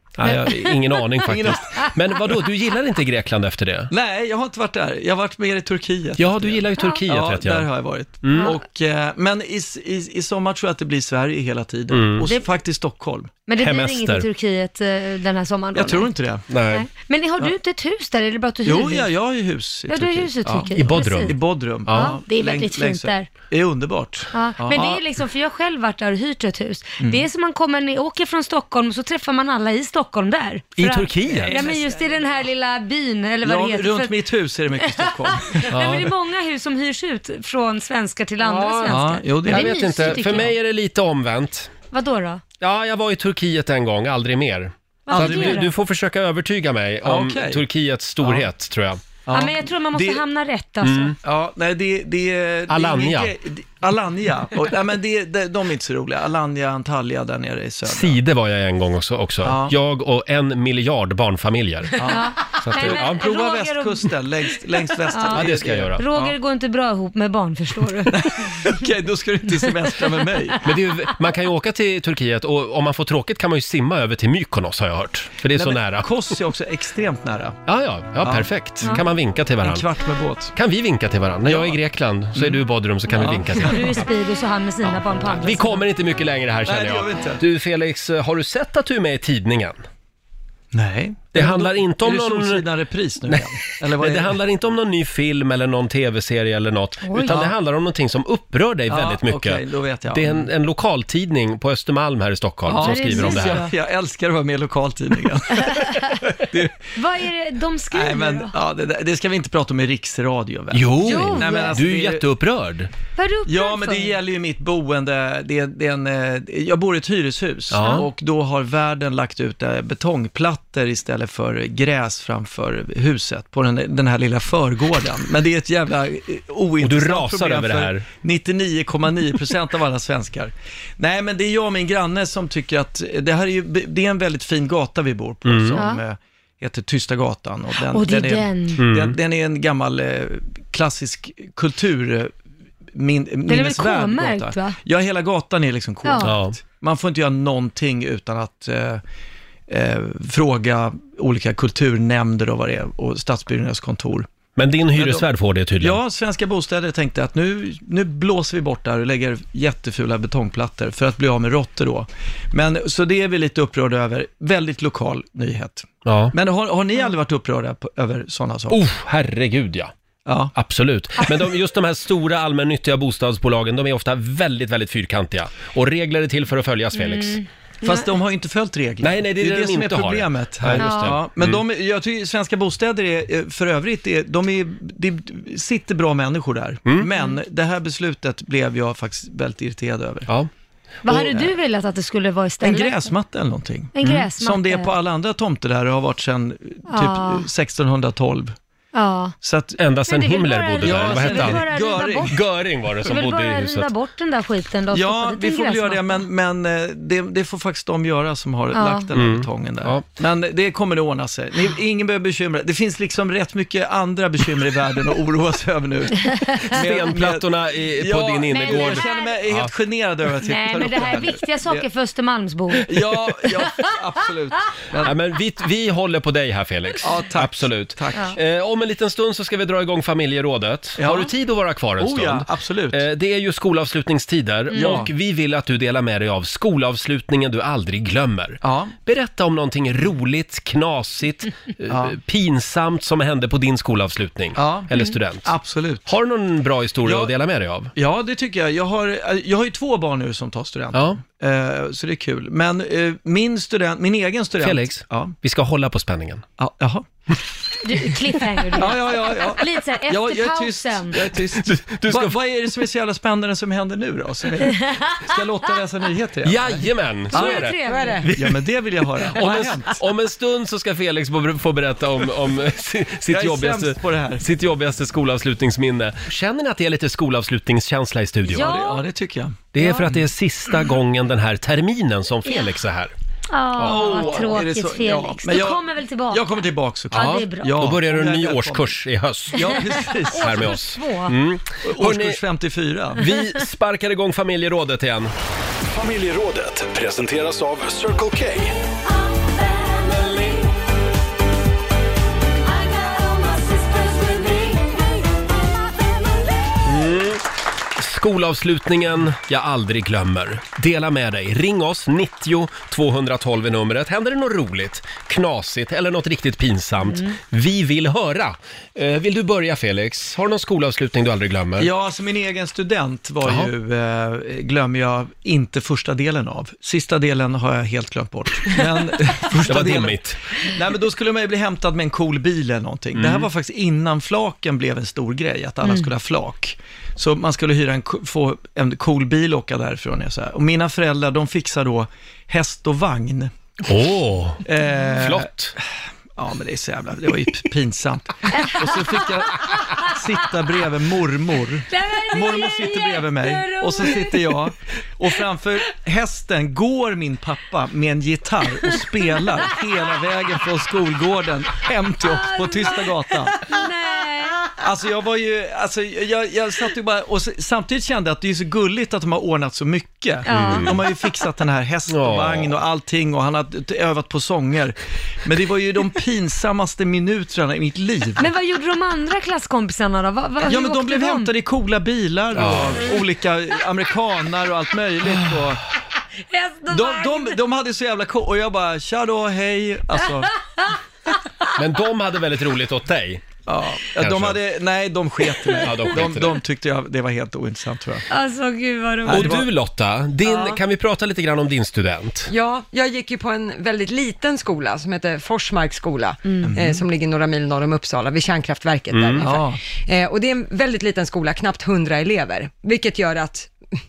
Nej, jag, ingen aning faktiskt. Men vadå, du gillar inte Grekland efter det? Nej, jag har inte varit där. Jag har varit mer i Turkiet. Ja, du gillar ju Turkiet Ja, vet där jag. Mm. har jag varit. Och, eh, men i, i, i sommar tror jag att det blir Sverige hela tiden. Mm. Och Det- faktiskt Stockholm. Men det blir Hemester. inget i Turkiet eh, den här sommaren då? Jag tror nej? inte det. Nej. Men har du inte ett hus där? Är det bara att du Jo, hus? ja, jag har ju hus i Ja, du har Turkiet. hus i Ja. Turkiet. I Bodrum. I precis. Bodrum. Ja, det är läng- väldigt längst fint där. Det är underbart. Ja, Ja. Mm. men liksom, det är liksom, för jag själv varit där och hyrt ett hus. Det är som man kommer, ner- åker från Stockholm och så träffar man alla i Stockholm där. I För att- Turkiet? Ja, men just i den här lilla byn eller vad det Ja, heter. runt För- mitt hus är det mycket Stockholm. Nej, men det är många hus som hyrs ut från svenskar till andra svenskar. Ja, jo, det är Men Jag det. vet mysigt, inte, tycker för jag. mig är det lite omvänt. Vadå då? Ja, jag var i Turkiet en gång, aldrig mer. Så att Varför det du, då? du får försöka övertyga mig om Okej. Turkiets storhet, tror jag. Ja, men jag tror man måste Det- Mm. hamna rätt alltså. Ja, nej, det, det, det Alanya. Det, det, Alanya. Och, nej, men det, det, de är inte så roliga. Alanya, Antalya där nere i söder. Side var jag en gång också. också. Ja. Jag och en miljard barnfamiljer. Så att, Nej, eh, men- ja. Prova Roger och- västkusten, längst, längst väster. ja, det ska jag göra. Roger går inte bra ihop med barn förstår du. Okej, då ska du inte semestra med mig. Men det är ju, man kan ju åka till Turkiet och om man får tråkigt kan man ju simma över till Mykonos har jag hört. För det är så Nej, men nära. Kos är också extremt nära. Ja, ja, ja, perfekt. Kan man vinka till En varandra. kvart Mm. med båt. Kan vi vinka till varandra? När jag är i Grekland så är du i badrum så kan vi vinka till varandra. Du är speed och så han med sina barn på andra Vi sidan. kommer inte mycket längre här känner det gör vi jag. inte. Du Felix, har du sett att du är med i tidningen? Nej. Det handlar inte om är det någon- Solsidan repris nu igen? Eller vad Nej, är det det? handlar inte om någon ny film eller någon tv-serie eller något, utan det handlar om någonting som upprör dig Ja, väldigt mycket. okej, då vet jag. Det är en, en lokaltidning på Östermalm här i Stockholm som skriver om det här. Ja, Jag älskar att vara med i lokaltidningen. Vad är det de skriver Nej, men då? ja, det, där- det ska vi inte prata om i riksradio väl? Jo, Jo. Nej, men alltså, du är ju det är- jätteupprörd. Vad är du upprörd Ja, men det för? gäller ju mitt boende. Det, är- det är en, eh, jag bor i ett hyreshus Ja. och då har värden lagt ut eh, betongplattor istället för gräs framför huset på den, den här lilla förgården. Men det är ett jävla eh, ointressant Och du rasar problem över det för här. 99,9 procent av alla svenskar. Nej, men det är jag och min granne som tycker att eh, det här är ju, det är en väldigt fin gata vi bor på Mm. som eh, heter Tysta gatan. Och den, Och det är den, Mm. den är en gammal eh, klassisk kultur eh, min, väl minnesvärd K-märkt, gata. va? Ja, hela gatan är liksom k Ja. Ja. Man får inte göra någonting utan att eh, eh, fråga olika kulturnämnder och vad det är, och Stadsbyggnads kontor. Men din hyresvärd får det tydligen. Ja, Svenska Bostäder tänkte att nu, nu blåser vi bort det här och lägger jättefula betongplattor för att bli av med råttor då. Men, så det är vi lite upprörda över. Väldigt lokal nyhet. Ja. Men har, har ni aldrig varit upprörda på, över sådana saker? Oh, herregud ja. Ja. Absolut. Men de, just de här stora allmännyttiga bostadsbolagen, de är ofta väldigt, väldigt fyrkantiga. Och regler är till för att följas, Felix. Fast de har ju inte följt reglerna. Nej, nej, det är det de som inte är har. problemet. Här. Ja, just det. Mm. Ja, men de, jag tycker svenska bostäder är, eh, för övrigt, är, de är, det sitter bra människor där. Mm. Men det här beslutet blev jag faktiskt väldigt irriterad över. Ja. Vad hade du velat att det skulle vara En istället? gräsmatta eller någonting. En Mm. gräsmatta. Som det är på alla andra tomter där och har varit sedan eh, typ Ja. eh, 1612. Ja. Så att, Ända Men sedan det är väl Himmler bara- bodde Ja, där, eller vad så hette det är han? väl bara riva Göring. bort. Göring var det Jag som vill bodde i bara huset. riva bort den där skiten då och stoppa ja, dit vi en får väl göra det, gräsmatta. men, men eh, det, det får faktiskt de göra som har Ja. lagt den här betongen där. Mm. Ja. Men det kommer att ordna sig. Ni, ingen behöver bekymra Det finns liksom rätt mycket andra bekymmer i världen att oroa sig över nu. Stenplattorna i, på Ja, din men- innergård. Jag känner mig helt generad över att jag Nej, tar men upp det här är nu. viktiga saker för Östermalmsbor. Ja, ja, absolut. Men, Ja, men vi, vi håller på dig här Felix. Ja, tack. Absolut. Tack. Ja. Eh, om en liten stund så ska vi dra igång familjerådet. Ja. Har du tid att vara kvar en Oh stund? ja, absolut. Mm. Eh, det är ju skolavslutningstider och vi vill att du delar med dig av skolavslutningen du aldrig glömmer. Ja. Berätta om någonting roligt, knasigt, eh, pinsamt som hände på din skolavslutning. Ja. Eller student. Absolut. Har du någon bra historia Ja. att dela med dig av? Ja, det tycker jag. Jag har, eh, jag har ju två barn nu som tar studenten. Eh, så det är kul. Men eh, min student, min egen student... Felix, Ja, vi ska hålla på spänningen. ja jaha. Du, cliffhanger du. Ja, ja, ja. ja. Lite såhär efter Ja, jag är tyst. pausen. Jag är tyst. Du, du ska- Va, vad är det som är så jävla spännande som händer nu då? Som är... Ska Lotta läsa nyheter igen? Jajamän, så är det. Vad är det? Ja, men det vill jag höra. Om Vad har en, hänt? om en stund så ska Felix få- få berätta om, om si- Jag sitt, är jobbigaste, sämst på det här. sitt jobbigaste skolavslutningsminne. Känner ni att det är lite skolavslutningskänsla i studion? Ja. Ja, det tycker jag. Det är för att det är sista gången den här terminen som Felix är här. Åh, vad Åh, är det tråkigt så- ja, Felix. men du jag- kommer väl tillbaka? Jag kommer tillbaka såklart. Ja, det är bra. Då börjar du en jag är ny välkommen. årskurs i höst Ja, precis. här med oss. Mm. Två. Hörrni- Årskurs 54. Vi sparkar igång familjerådet igen. Familjerådet presenteras av Circle K. Skolavslutningen jag aldrig glömmer. Dela med dig. Ring oss, 90 212 är numret. Händer det något roligt, knasigt eller något riktigt pinsamt? Vi vill höra. Eh, Vill du börja Felix? Har du någon skolavslutning du aldrig glömmer? Ja, alltså min egen student var Jaha. ju, eh, glömmer jag inte första delen av. Sista delen har jag helt glömt bort. Men det första var delen... dimmigt. Nej, men då skulle man ju bli hämtad med en cool bil eller någonting. Det Mm. här var faktiskt innan flaken blev en stor grej, att alla skulle ha flak. Så man skulle hyra en, co- få en cool bil och åka därifrån. är Så här. Och mina föräldrar, de fixar då häst och vagn. Åh, Eh, flott. Ja, men det är så jävla, det var ju p- pinsamt. Och så fick jag sitta bredvid mormor. Mormor sitter bredvid mig och så sitter jag och framför hästen går min pappa med en gitarr och spelar hela vägen från skolgården hem till oss på Tysta gatan. Nej. Alltså jag var ju, alltså jag, jag satt ju bara, och s- samtidigt kände jag att det är så gulligt att de har ordnat så mycket. Mm. De har ju fixat den här häst och Ja. vagn och allting och han har t- övat på sånger. Men det var ju de pinsammaste minuterna i mitt liv. Men vad gjorde de andra klasskompisarna då? Va, va, Ja hur men de åkte blev hämtade i coola bilar och olika amerikanar och allt möjligt. Och Häst och de, vagn. de, de hade så jävla coolt, och jag bara tja då, hej. Alltså, Men de hade väldigt roligt åt dig. ja, de Kanske. hade, nej de sket i mig. Ja, de sket i de, dig. de tyckte jag, det var helt ointressant tror jag. Alltså gud vad roligt. Och det var- du Lotta, din, Ja. kan vi prata lite grann om din student? Ja, jag gick ju på en väldigt liten skola som heter Forsmarks skola, eh, som ligger några mil norr om Uppsala, vid kärnkraftverket där ungefär. Eh, och det är en väldigt liten skola, knappt 100 elever, vilket gör att